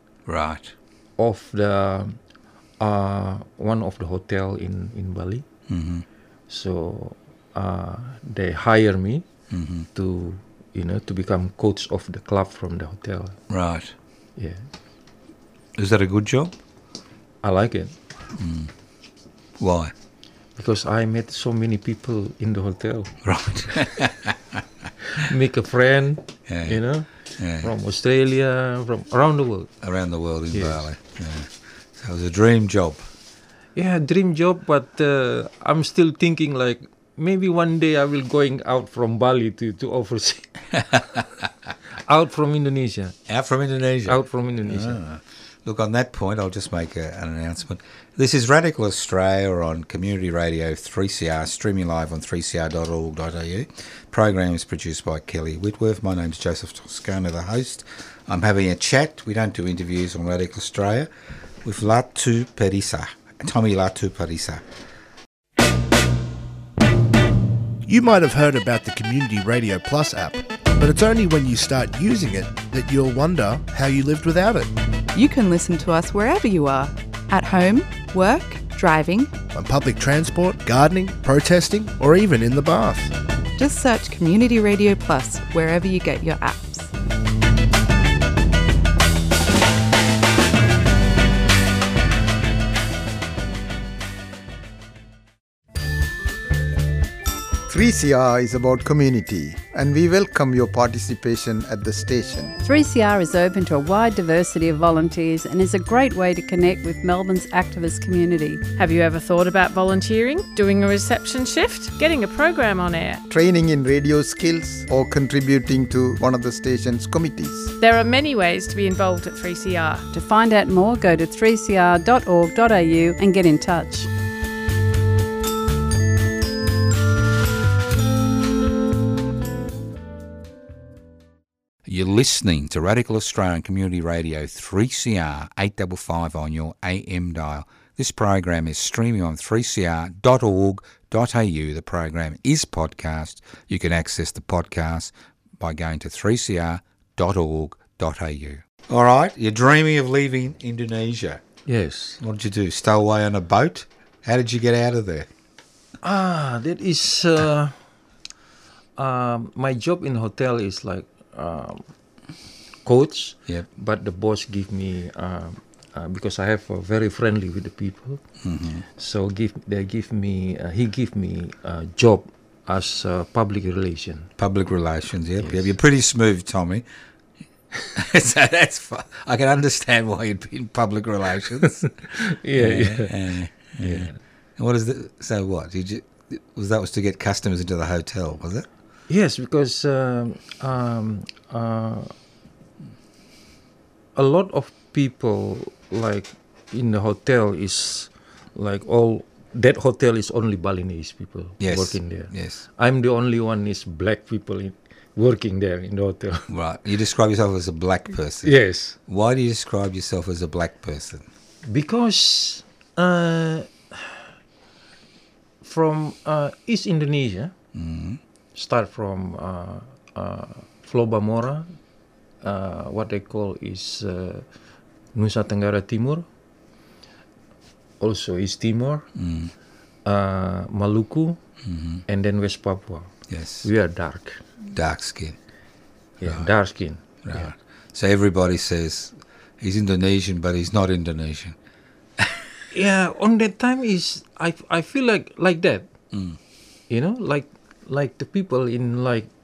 Right. of the uh, one of the hotel in in Bali. So uh, they hire me to you know to become coach of the club from the hotel. Right. Yeah, Is that a good job? I like it Why? because I met so many people in the hotel. Right. Make a friend, Yeah. you know, Yeah. from Australia, from around the world. Around the world in Yes. Bali. Yeah. So it was a dream job. Yeah, dream job, but uh, I'm still thinking like maybe one day I will going out from Bali to to overseas, out from Indonesia, Out from Indonesia. out from Ah. Indonesia. Look, on that point, I'll just make a, an announcement. This is Radical Australia on Community Radio 3CR, streaming live on 3cr.org.au. Program is produced by Kelly Whitworth. My name's Joseph Toscano, the host. I'm having a chat. We don't do interviews on Radical Australia with Latu Perisa, Tommy Latu Perisa. You might have heard about the Community Radio Plus app, but it's only when you start using it that you'll wonder how you lived without it. You can listen to us wherever you are at home, work, driving. On public transport, gardening, protesting, or even in the bath. Just search Community Radio Plus wherever you get your apps. is about community, and we welcome your participation at the station. 3CR is open to a wide diversity of volunteers and is a great way to connect with Melbourne's activist community. Have you ever thought about volunteering, doing a reception shift, getting a program on air? Training in radio skills or contributing to one of the station's committees. There are many ways to be involved at 3CR. To find out more, go to 3cr.org.au and get in touch. You're listening to Radical Australian Community Radio 3CR 855 on your AM dial. This program is streaming on 3cr.org.au. The program is podcast. You can access the podcast by going to 3cr.org.au. All right, you're dreaming of leaving Indonesia. Yes. What did you do? Stow away on a boat? How did you get out of there? Ah, that is uh, um, my job in hotel is like um, coach. Yep. But the boss give me um uh, because I have uh, very friendly with the people, Mm-hmm. so give they give me uh, he give me a job as uh, public relation. Public relations, yep, yep. You're pretty smooth, Tommy. so that's fine. I can understand why you'd be in public relations. Yeah, yeah. yeah, yeah. And what is the so what? Did you was that was to get customers into the hotel, was it? Yes, because um, um, uh, a lot of people like in the hotel is like all that hotel is only Balinese people Yes, working there. yes. I'm the only one is black people in, working there in the hotel. Right. You describe yourself as a black person. yes, Why do you describe yourself as a black person? because uh, from uh, East Indonesia, start from uh, uh, Flobamora, uh, what they call is uh, Nusa Tenggara Timur, also East Timor, uh, Maluku, and then West Papua. Yes. We are dark, Dark skin. yeah, dark skin. Right. So everybody says he's Indonesian but he's not Indonesian. yeah on that time is i i feel like like that you know like like the people in like